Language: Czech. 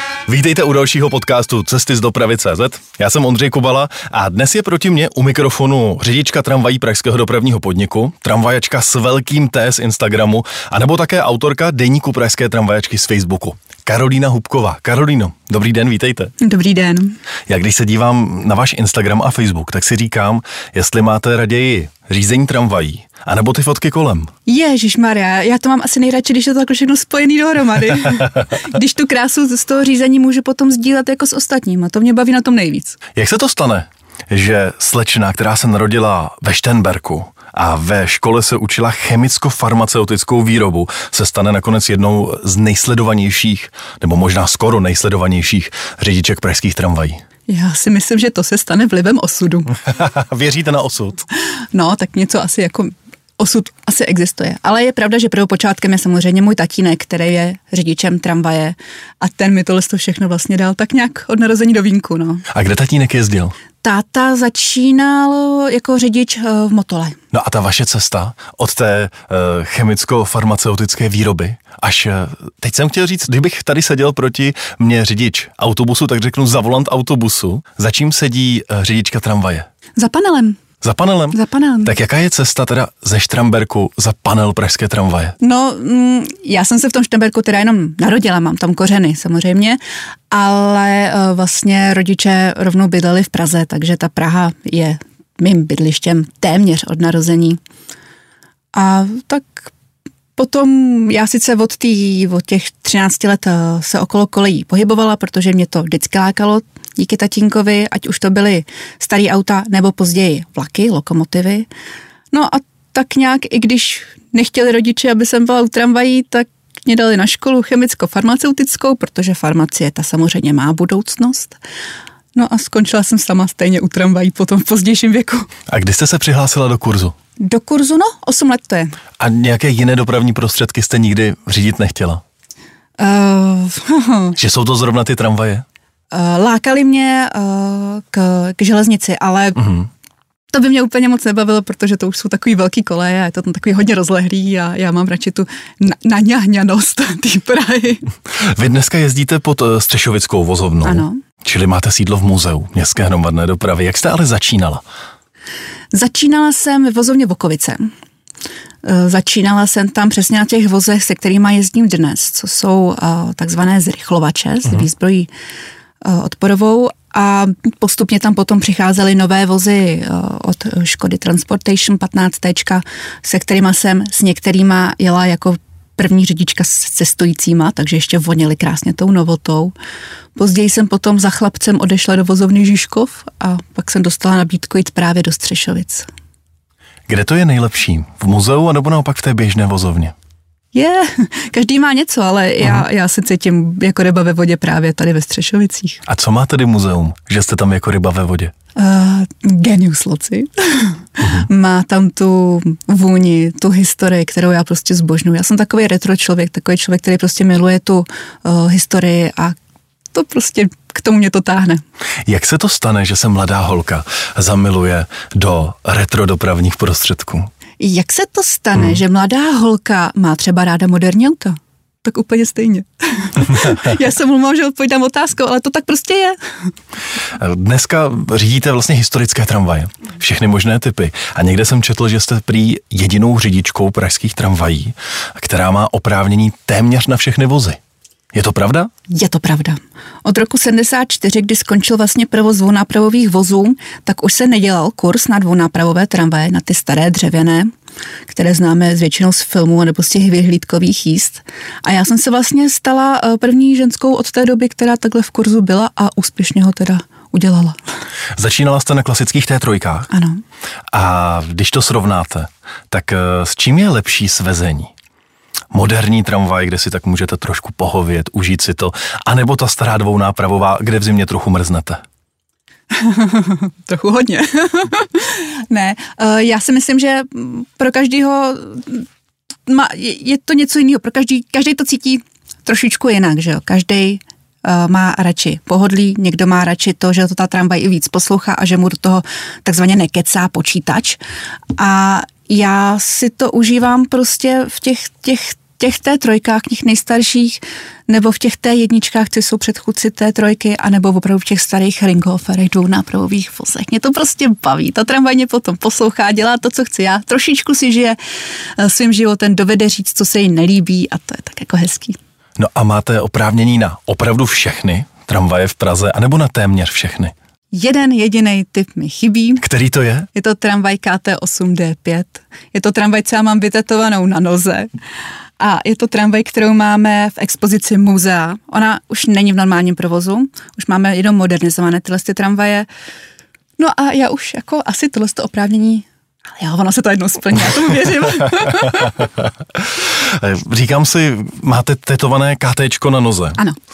Vítejte u dalšího podcastu Cesty z dopravy CZ. Já jsem Ondřej Kubala a dnes je proti mně u mikrofonu řidička tramvají Pražského dopravního podniku, tramvajačka s velkým T z Instagramu, anebo také autorka deníku Pražské tramvajačky z Facebooku. Karolína Hubková. Karolíno, dobrý den, vítejte. Dobrý den. Já když se dívám na váš Instagram a Facebook, tak si říkám, jestli máte raději řízení tramvají, anebo ty fotky kolem. Ježíš Maria, já to mám asi nejradši, když je to takhle všechno spojený dohromady. když tu krásu z toho řízení můžu potom sdílet jako s ostatníma, to mě baví na tom nejvíc. Jak se to stane, že slečna, která se narodila ve Štenberku a ve škole se učila chemicko-farmaceutickou výrobu, se stane nakonec jednou z nejsledovanějších, nebo možná skoro nejsledovanějších řidiček pražských tramvají. Já si myslím, že to se stane vlivem osudu. Věříte na osud? No, tak něco asi jako osud asi existuje. Ale je pravda, že prvopočátkem je samozřejmě můj tatínek, který je řidičem tramvaje a ten mi tohle to všechno vlastně dal tak nějak od narození do vínku. No. A kde tatínek jezdil? Táta začínal jako řidič eh, v Motole. No a ta vaše cesta od té uh, chemicko-farmaceutické výroby až, uh, teď jsem chtěl říct, kdybych tady seděl proti mě řidič autobusu, tak řeknu za volant autobusu, za čím sedí řidička tramvaje? Za panelem. Za panelem? Za panelem. Tak jaká je cesta teda ze Štramberku za panel pražské tramvaje? No, mm, já jsem se v tom Štramberku teda jenom narodila, mám tam kořeny samozřejmě, ale uh, vlastně rodiče rovnou bydleli v Praze, takže ta Praha je mým bydlištěm téměř od narození. A tak Potom já sice od, tý, od těch 13 let se okolo kolejí pohybovala, protože mě to vždycky lákalo, díky tatínkovi, ať už to byly starý auta nebo později vlaky, lokomotivy. No a tak nějak, i když nechtěli rodiče, aby jsem byla u tramvají, tak mě dali na školu chemicko-farmaceutickou, protože farmacie ta samozřejmě má budoucnost. No a skončila jsem sama stejně u tramvají potom v pozdějším věku. A kdy jste se přihlásila do kurzu? Do kurzu, no, 8 let to je. A nějaké jiné dopravní prostředky jste nikdy řídit nechtěla? Uh, Že jsou to zrovna ty tramvaje? Uh, lákali mě uh, k, k železnici, ale uh-huh. to by mě úplně moc nebavilo, protože to už jsou takový velký koleje a je to tam takový hodně rozlehlý a já mám radši tu naňahňanost té Prahy. Vy dneska jezdíte pod uh, Střešovickou vozovnou. Ano. Čili máte sídlo v muzeu městské hromadné dopravy. Jak jste ale začínala? Začínala jsem ve vozovně Vokovice. Začínala jsem tam přesně na těch vozech, se kterými jezdím dnes, co jsou takzvané zrychlovače s uh-huh. Výzbrojí odporovou a postupně tam potom přicházely nové vozy od Škody Transportation 15, se kterými jsem s některýma jela jako první řidička s cestujícíma, takže ještě voněli krásně tou novotou. Později jsem potom za chlapcem odešla do vozovny Žižkov a pak jsem dostala nabídku jít právě do Střešovic. Kde to je nejlepší? V muzeu anebo naopak v té běžné vozovně? Je, každý má něco, ale já, já se cítím jako ryba ve vodě právě tady ve Střešovicích. A co má tedy muzeum, že jste tam jako ryba ve vodě? Uh, genius loci. Uh-huh. Má tam tu vůni, tu historii, kterou já prostě zbožňuji. Já jsem takový retro člověk, takový člověk, který prostě miluje tu uh, historii a to prostě k tomu mě to táhne. Jak se to stane, že se mladá holka zamiluje do retro dopravních prostředků? Jak se to stane, hmm. že mladá holka má třeba ráda moderní auto? Tak úplně stejně. Já se mluvám, že odpovídám otázkou, ale to tak prostě je. Dneska řídíte vlastně historické tramvaje. Všechny možné typy. A někde jsem četl, že jste prý jedinou řidičkou pražských tramvají, která má oprávnění téměř na všechny vozy. Je to pravda? Je to pravda. Od roku 74, kdy skončil vlastně provoz dvounápravových vozů, tak už se nedělal kurz na dvounápravové tramvaje, na ty staré dřevěné, které známe z většinou z filmů nebo z těch vyhlídkových jíst. A já jsem se vlastně stala eh, první ženskou od té doby, která takhle v kurzu byla a úspěšně ho teda udělala. Začínala jste na klasických T3. Ano. A když to srovnáte, tak eh, s čím je lepší svezení? Moderní tramvaj, kde si tak můžete trošku pohovět, užít si to, anebo ta stará dvounápravová, kde v zimě trochu mrznete? trochu hodně. ne, uh, já si myslím, že pro každého má, je, to něco jiného. Pro každý, každý to cítí trošičku jinak, že jo. Každý uh, má radši pohodlí, někdo má radši to, že to ta tramvaj i víc poslouchá a že mu do toho takzvaně nekecá počítač. A já si to užívám prostě v těch, těch, těch té trojkách, těch nejstarších, nebo v těch té jedničkách, co jsou předchůdci té trojky, anebo opravdu v těch starých ringhoferech, dvounápravových vozech. Mě to prostě baví. Ta tramvaj mě potom poslouchá, dělá to, co chci já. Trošičku si žije eh, svým životem, dovede říct, co se jí nelíbí a to je tak jako hezký. No a máte oprávnění na opravdu všechny tramvaje v Praze, anebo na téměř všechny? Jeden jediný typ mi chybí. Který to je? Je to tramvaj KT8D5. Je to tramvaj, co já mám vytetovanou na noze. A je to tramvaj, kterou máme v expozici muzea. Ona už není v normálním provozu, už máme jenom modernizované tyhle ty tramvaje. No a já už jako asi tohle oprávnění ale jo, ono se to jednou splní, já tomu věřím. Říkám si, máte tetované KT na noze. Ano.